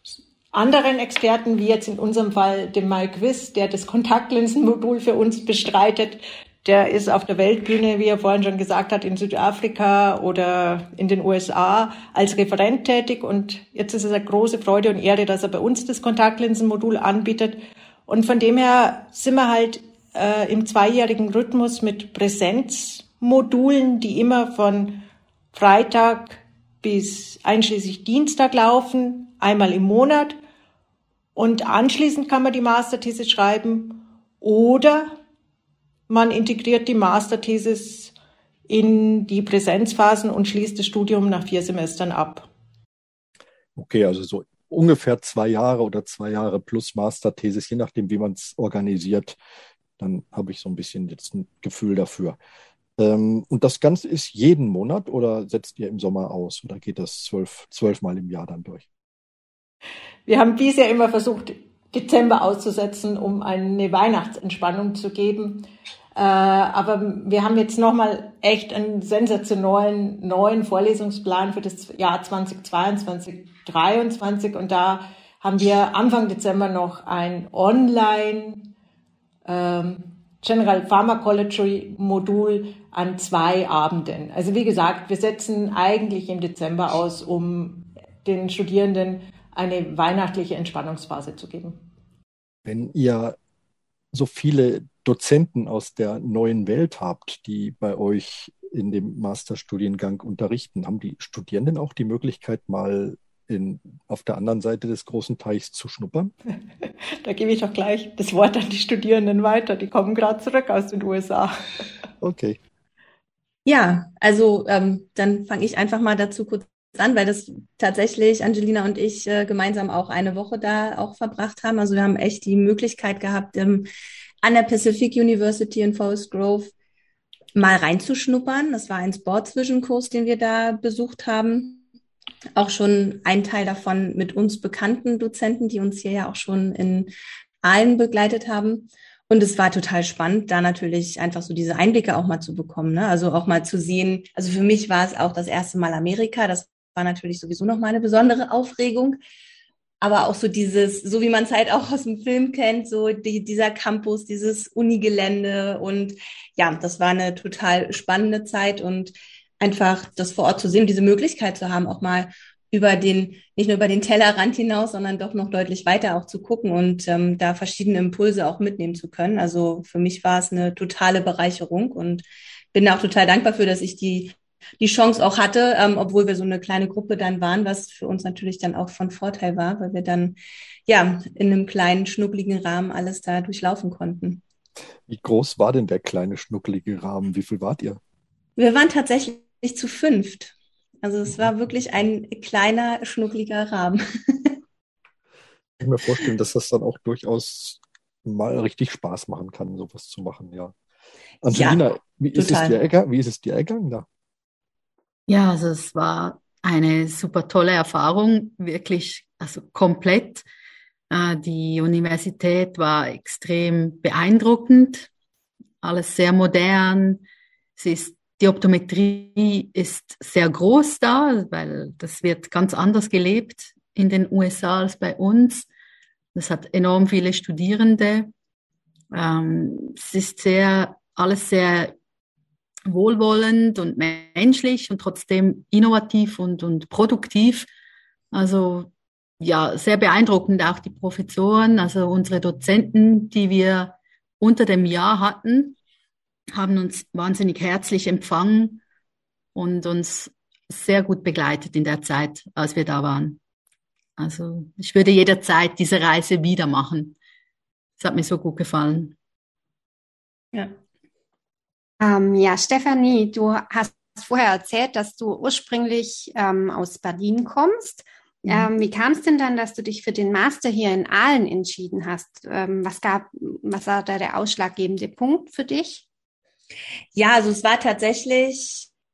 anderen Experten, wie jetzt in unserem Fall dem Mike Wiss, der das Kontaktlinsenmodul für uns bestreitet, der ist auf der Weltbühne, wie er vorhin schon gesagt hat, in Südafrika oder in den USA als Referent tätig. Und jetzt ist es eine große Freude und Ehre, dass er bei uns das Kontaktlinsenmodul anbietet. Und von dem her sind wir halt äh, im zweijährigen Rhythmus mit Präsenzmodulen, die immer von Freitag bis einschließlich Dienstag laufen, einmal im Monat. Und anschließend kann man die Masterthesis schreiben oder man integriert die Masterthesis in die Präsenzphasen und schließt das Studium nach vier Semestern ab. Okay, also so ungefähr zwei Jahre oder zwei Jahre plus Masterthesis, je nachdem, wie man es organisiert. Dann habe ich so ein bisschen jetzt ein Gefühl dafür. Ähm, und das Ganze ist jeden Monat oder setzt ihr im Sommer aus oder geht das zwölf, zwölfmal im Jahr dann durch? Wir haben bisher immer versucht, Dezember auszusetzen, um eine Weihnachtsentspannung zu geben. Äh, aber wir haben jetzt nochmal echt einen sensationellen neuen Vorlesungsplan für das Jahr 2022, 2023 und da haben wir Anfang Dezember noch ein Online ähm, General Pharmacology Modul an zwei Abenden. Also wie gesagt, wir setzen eigentlich im Dezember aus, um den Studierenden eine weihnachtliche Entspannungsphase zu geben. Wenn ihr so viele Dozenten aus der neuen Welt habt, die bei euch in dem Masterstudiengang unterrichten, haben die Studierenden auch die Möglichkeit, mal in, auf der anderen Seite des großen Teichs zu schnuppern? Da gebe ich doch gleich das Wort an die Studierenden weiter. Die kommen gerade zurück aus den USA. Okay. Ja, also ähm, dann fange ich einfach mal dazu kurz an, weil das tatsächlich Angelina und ich äh, gemeinsam auch eine Woche da auch verbracht haben. Also wir haben echt die Möglichkeit gehabt, ähm, an der Pacific University in Forest Grove mal reinzuschnuppern. Das war ein Sports Vision Kurs, den wir da besucht haben. Auch schon ein Teil davon mit uns bekannten Dozenten, die uns hier ja auch schon in Aalen begleitet haben. Und es war total spannend, da natürlich einfach so diese Einblicke auch mal zu bekommen. Ne? Also auch mal zu sehen. Also für mich war es auch das erste Mal Amerika. Das war natürlich sowieso noch mal eine besondere Aufregung aber auch so dieses, so wie man es halt auch aus dem Film kennt, so die, dieser Campus, dieses Unigelände und ja, das war eine total spannende Zeit und einfach das vor Ort zu sehen, diese Möglichkeit zu haben, auch mal über den, nicht nur über den Tellerrand hinaus, sondern doch noch deutlich weiter auch zu gucken und ähm, da verschiedene Impulse auch mitnehmen zu können. Also für mich war es eine totale Bereicherung und bin auch total dankbar für, dass ich die die Chance auch hatte, ähm, obwohl wir so eine kleine Gruppe dann waren, was für uns natürlich dann auch von Vorteil war, weil wir dann ja in einem kleinen, schnuckligen Rahmen alles da durchlaufen konnten. Wie groß war denn der kleine, schnuckelige Rahmen? Wie viel wart ihr? Wir waren tatsächlich zu fünft. Also es war wirklich ein kleiner, schnuckliger Rahmen. Ich kann mir vorstellen, dass das dann auch durchaus mal richtig Spaß machen kann, sowas zu machen, ja. Angelina, ja, wie, ist es dir, wie ist es dir ergangen da? Ja, also es war eine super tolle Erfahrung, wirklich, also komplett. Äh, die Universität war extrem beeindruckend, alles sehr modern. Es ist, die Optometrie ist sehr groß da, weil das wird ganz anders gelebt in den USA als bei uns. Das hat enorm viele Studierende. Ähm, es ist sehr, alles sehr wohlwollend und menschlich und trotzdem innovativ und, und produktiv. Also ja, sehr beeindruckend auch die Professoren, also unsere Dozenten, die wir unter dem Jahr hatten, haben uns wahnsinnig herzlich empfangen und uns sehr gut begleitet in der Zeit, als wir da waren. Also ich würde jederzeit diese Reise wieder machen. Es hat mir so gut gefallen. Ja, ähm, ja, Stefanie, du hast vorher erzählt, dass du ursprünglich ähm, aus Berlin kommst. Mhm. Ähm, wie kam es denn dann, dass du dich für den Master hier in Aalen entschieden hast? Ähm, was gab, was war da der ausschlaggebende Punkt für dich? Ja, also es war tatsächlich,